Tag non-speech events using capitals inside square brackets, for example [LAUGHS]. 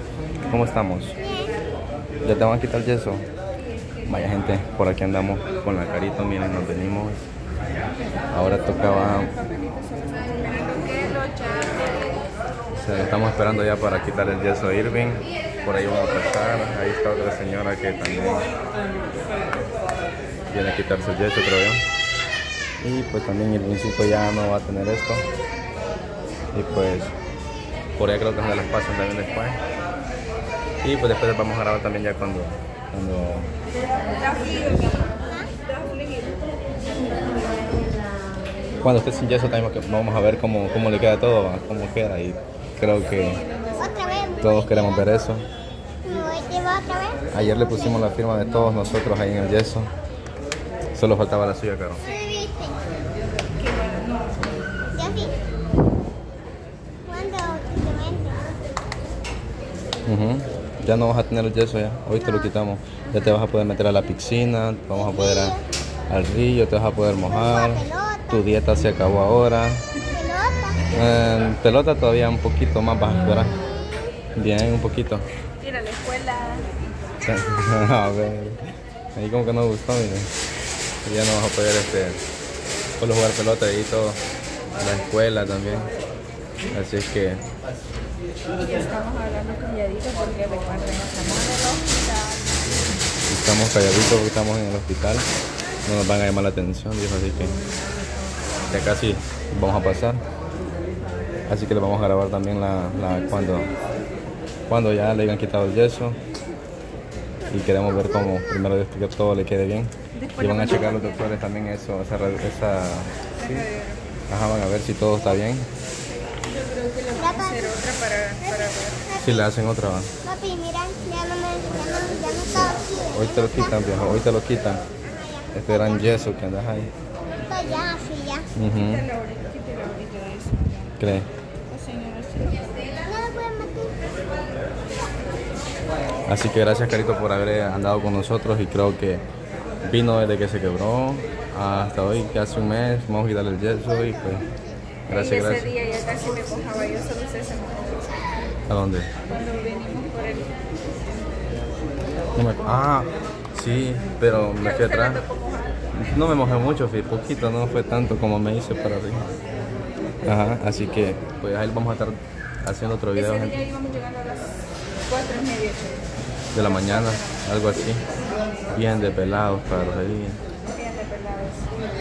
¿Cómo estamos? ¿Ya te van a quitar el yeso? Vaya gente, por aquí andamos con la carita, miren, nos venimos. Ahora tocaba... O sea, estamos esperando ya para quitar el yeso a Irving. Por ahí vamos a pasar. Ahí está otra señora que también viene a quitarse el yeso, creo yo. Y pues también Irvingcito ya no va a tener esto. Y pues por ahí creo que se las pasan también después. Y pues después vamos a grabar también ya cuando, cuando cuando esté sin yeso también vamos a ver cómo, cómo le queda todo, cómo queda y creo que todos queremos ver eso. Ayer le pusimos la firma de todos nosotros ahí en el yeso. Solo faltaba la suya, Caro. Ya no vas a tener el yeso ya, hoy te lo quitamos. Ya te vas a poder meter a la piscina, vamos a poder al río, te vas a poder mojar. Tu dieta se acabó ahora. Pelota. pelota todavía un poquito más baja, ¿verdad? Bien, un poquito. Ir a la escuela. [LAUGHS] a ver, ahí como que no gustó, miren. Ya no vas a poder este, solo jugar pelota y todo. La escuela también. Así es que estamos hablando calladitos porque recuerden, estamos en el hospital. Estamos calladitos porque estamos en el hospital. No nos van a llamar la atención, dijo, así que ya casi vamos a pasar. Así que le vamos a grabar también la, la cuando, cuando ya le hayan quitado el yeso. Y queremos ver cómo primero que todo le quede bien. y van a checar los doctores también eso, esa, esa sí. Ajá, van a ver si todo está bien hacer otra para, para ver. Si le hacen otra va. Papi, mira, ya no, me, ya no, ya no está aquí. Hoy te lo quitan, viejo, hoy te lo quitan. Este gran yeso que andas ahí. Esto ya, así ya. Uh -huh. Quítalo ahorita, quítalo ahorita de eso. ¿Cree? La señora sí. No lo pueden meter. Así que gracias Carito por haber andado con nosotros y creo que vino desde que se quebró hasta hoy, que hace un mes, vamos a quitarle el yeso y pues gracias, y ese gracias. día ya casi me mojaba, yo solo sé se mojó. ¿A dónde? Cuando venimos por el... No me- Ah, sí, pero me fui atrás. No me mojé mucho, fui poquito, no fue tanto como me hice para arriba. Ajá, así que pues ahí vamos a estar haciendo otro video Ese día íbamos llegando a las 4 y media. de la mañana, algo así. Bien de pelados para reír.